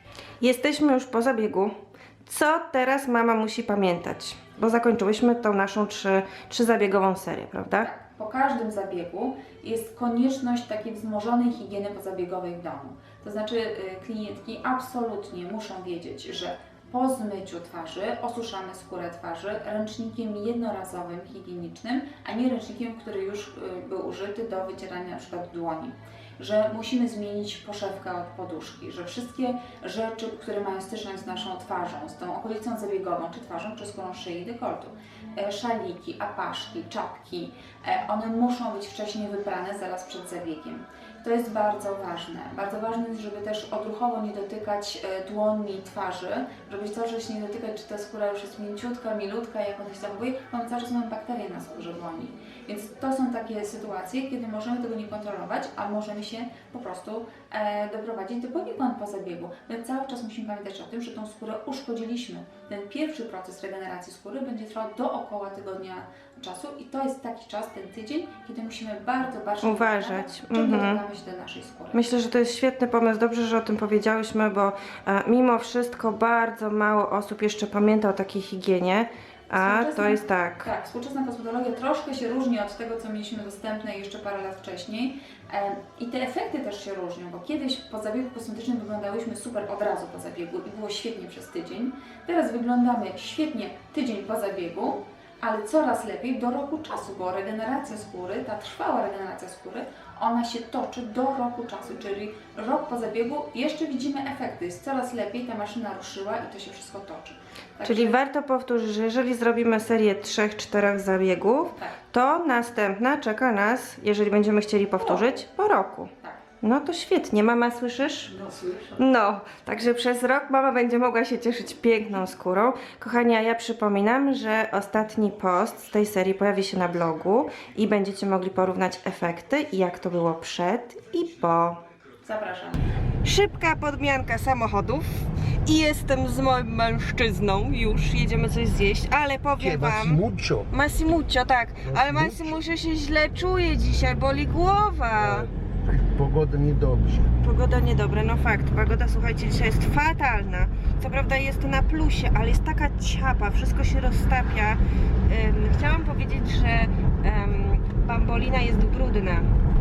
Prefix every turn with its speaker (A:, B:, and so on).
A: Jesteśmy już po zabiegu. Co teraz mama musi pamiętać? Bo zakończyłyśmy tą naszą trzy, trzyzabiegową serię, prawda?
B: Po każdym zabiegu jest konieczność takiej wzmożonej higieny pozabiegowej w domu. To znaczy y, klientki absolutnie muszą wiedzieć, że po zmyciu twarzy osuszamy skórę twarzy ręcznikiem jednorazowym, higienicznym, a nie ręcznikiem, który już y, był użyty do wycierania przykład dłoni. Że musimy zmienić poszewkę od poduszki, że wszystkie rzeczy, które mają styczność z naszą twarzą, z tą okolicą zabiegową, czy twarzą, czy skórą szyi i dekoltu, e, szaliki, apaszki, czapki, e, one muszą być wcześniej wyprane zaraz przed zabiegiem. To jest bardzo ważne. Bardzo ważne jest, żeby też odruchowo nie dotykać e, dłoni twarzy, żeby cały czas nie dotykać, czy ta skóra już jest mięciutka, milutka, jak ona się zachowuje. Mamy cały czas bakterie na skórze dłoni. Więc to są takie sytuacje, kiedy możemy tego nie kontrolować, a możemy się po prostu e, doprowadzić do powikłań po zabiegu. My cały czas musimy pamiętać o tym, że tą skórę uszkodziliśmy. Ten pierwszy proces regeneracji skóry będzie trwał do około tygodnia czasu i to jest taki czas, ten tydzień, kiedy musimy bardzo, bardzo
A: Uważać.
B: czym
A: Mhm.
B: dotykamy się do naszej skóry.
A: Myślę, że to jest świetny pomysł. Dobrze, że o tym powiedziałyśmy, bo e, mimo wszystko bardzo mało osób jeszcze pamięta o takiej higienie, a to jest tak.
B: Tak, współczesna kosmetologia troszkę się różni od tego, co mieliśmy dostępne jeszcze parę lat wcześniej. I te efekty też się różnią, bo kiedyś po zabiegu kosmetycznym wyglądałyśmy super od razu po zabiegu i było świetnie przez tydzień. Teraz wyglądamy świetnie tydzień po zabiegu, ale coraz lepiej do roku czasu, bo regeneracja skóry, ta trwała regeneracja skóry, ona się toczy do roku czasu, czyli rok po zabiegu jeszcze widzimy efekty, jest coraz lepiej, ta maszyna ruszyła i to się wszystko toczy. Także-
A: Czyli warto powtórzyć, że jeżeli zrobimy serię 3-4 zabiegów,
B: Tak,
A: to następna czeka nas, jeżeli będziemy chcieli powtórzyć, po roku. No to świetnie. Mama, słyszysz?
C: No słyszę.
A: No, także przez rok mama będzie mogła się cieszyć piękną skórą. Kochani, a ja przypominam, że ostatni post z tej serii pojawi się na blogu i będziecie mogli porównać efekty i jak to było przed i po.
B: Zapraszam.
A: Szybka podmianka samochodów. I jestem z moim mężczyzną, już jedziemy coś zjeść, ale powiem wam...
C: mucho.
A: Massimuccio, tak, ale
C: Massimuccio.
A: Massimuccio się źle czuje dzisiaj, boli głowa.
C: Pogoda niedobrze.
A: Pogoda niedobra, no fakt. Pogoda, słuchajcie, dzisiaj jest fatalna. Co prawda jest na plusie, ale jest taka ciapa, wszystko się roztapia. Ym, chciałam powiedzieć, że ym, bambolina jest brudna.